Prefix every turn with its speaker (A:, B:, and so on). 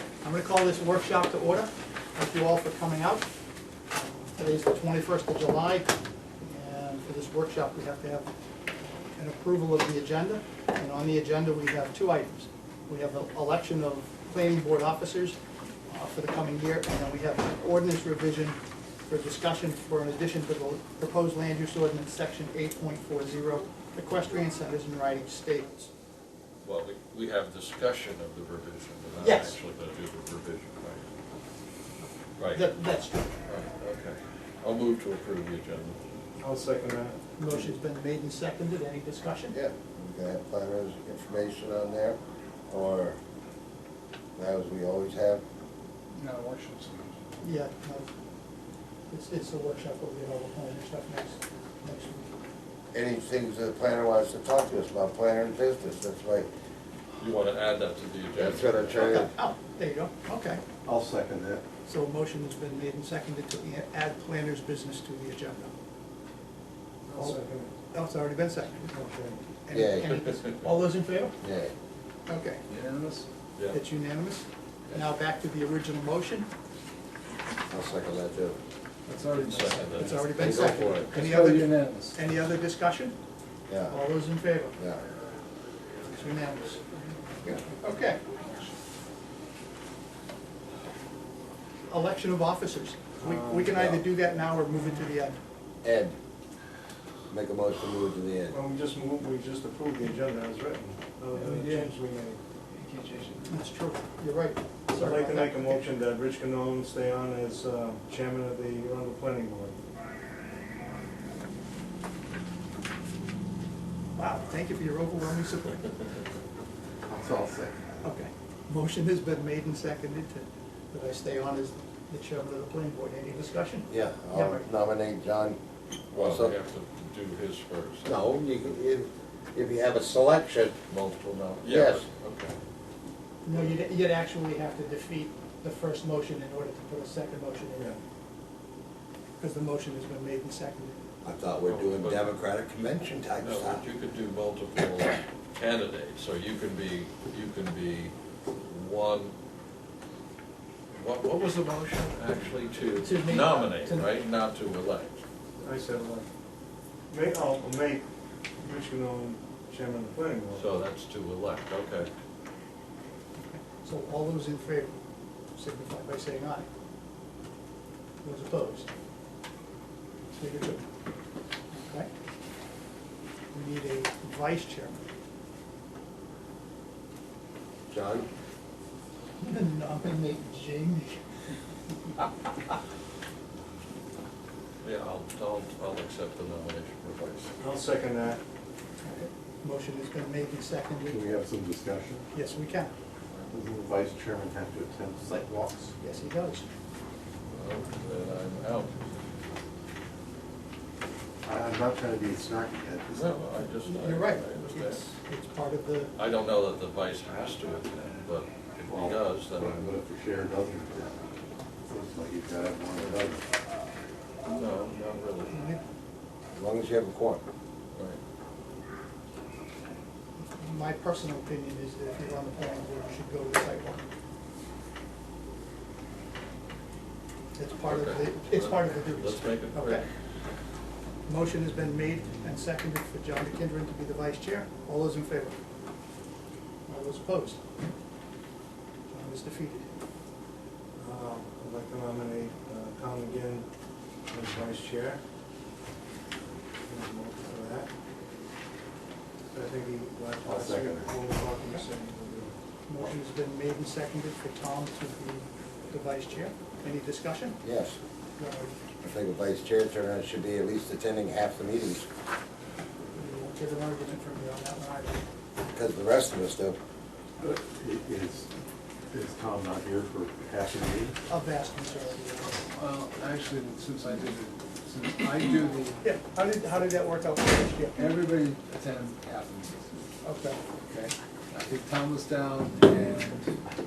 A: I'm gonna call this workshop to order. Thank you all for coming out. Today's the twenty-first of July, and for this workshop, we have to have an approval of the agenda. And on the agenda, we have two items. We have the election of planning board officers uh, for the coming year, and then we have an ordinance revision for discussion for an addition to the proposed land use ordinance, section eight point four zero, equestrian centers and riding stables.
B: Well, we- we have discussion of the revision, but not
A: Yes.
B: actually going to do the revision, right? Right,
A: That, that's true.
B: right, okay. I'll move to approve the agenda.
C: I'll second that.
A: Motion's been made and seconded. Any discussion?
D: Yeah, we got planners information on there, or as we always have.
E: No, election season.
A: Yeah, no. It's, it's the workshop, we'll get all the planning stuff next, next week.
D: Any things that the planner wants to talk to us about, planner and business, that's why,
B: You want to add that to the agenda?
D: that's what I'm trying to,
A: Oh, there you go, okay.
C: I'll second that.
A: So a motion has been made and seconded to a- add planner's business to the agenda.
C: I'll second
A: Oh, it's already been seconded. Any-
D: Yeah.
A: any- All those in favor?
D: yeah.
A: Okay,
E: Unanimous?
B: Yeah.
A: it's unanimous. Now back to the original motion.
D: I'll second that too.
E: That's already been
B: Second
E: seconded.
B: that.
A: It's already been
D: Go for
A: seconded.
D: it.
A: Any
E: It's already
A: other,
E: unanimous.
A: any other discussion?
D: Yeah,
A: All those in favor?
D: yeah.
A: It's unanimous. Okay. Election of officers. We, we can
C: Um,
A: either do that now or move it to the end.
D: Ed, make a motion to move to the end.
C: Well, we just moved, we just approved the agenda as written. No, no change we made.
A: That's true. You're right.
C: So I'd like to make a
A: motion.
C: motion that Rich Canone stay on as uh, chairman of the Arundel Planning Board.
A: Wow, thank you for your overwhelming support.
E: That's all second.
A: Okay. Motion has been made and seconded to, that I stay on as the chairman of the planning board. Any discussion?
D: Yeah,
A: Yeah,
D: I'll
A: right.
D: nominate John.
B: Well,
D: So-
B: we have to do his first.
D: No, you can, if, if you have a selection, multiple no,
B: Yeah,
D: yes.
B: but- Okay.
A: No, you'd, you'd actually have to defeat the first motion in order to put a second motion in, because the motion has been made and seconded.
D: I thought we're doing Democratic convention type
B: No,
D: stuff.
B: but you could do multiple candidates, so you can be, you can be one, what, what was the motion actually
A: To
B: to
A: make-
B: nominate,
A: to-
B: right, not to elect?
C: I said, like, make, I'll make Rich Canone chairman of the planning board.
B: So that's to elect, okay.
A: So all those in favor signify by saying aye. Those opposed? Three to two. Okay? We need a vice chairman.
D: John?
A: I'm gonna nominate Jamie.
B: Yeah, I'll, I'll, I'll accept the nomination for vice.
C: I'll second that.
A: Motion has been made and
F: Can we
A: seconded.
F: have some discussion?
A: Yes, we can.
F: Doesn't the vice chairman have to attend site walks?
A: Yes, he does.
B: Well, Then I'm out.
F: I- I'm not trying to be snarky at this.
B: No, I just, I I
A: You're right.
B: understand.
A: It's, it's part of the,
B: I don't know that the vice has to attend, but if
F: Well,
B: he does, then,
F: But if the chair doesn't attend, it looks like you've got to have one or the other.
B: no, not really.
D: As long as you have a quorum.
B: Right.
A: my personal opinion is that if you're on the planning board, you should go to the sidewalk. It's part of the,
B: Okay.
A: it's part of the duties.
B: Let's make it quick.
A: Okay. Motion has been made and seconded for John McKendron to be the vice chair. All those in favor? All those opposed? John is defeated.
C: Uh, I'd like to nominate uh, Tom McGinn as vice chair. There's a motion for that. I think he, last
F: I'll
C: last year,
F: second it.
C: when we were talking, he said he
A: Motion has been made and seconded for Tom to be the vice chair. Any discussion?
D: Yes,
A: No.
D: I think a vice chair turnout should be at least attending half the meetings,
A: We won't get an argument from you on that one either.
D: because the rest of us do.
F: But i- Is, is Tom not here for half the meeting?
A: A vast majority of it.
E: Well, actually, since I did it, since I do the,
A: Yeah, how did, how did that work out for this year?
E: everybody attends half the meetings,
A: Okay,
E: okay? I think Tom was down and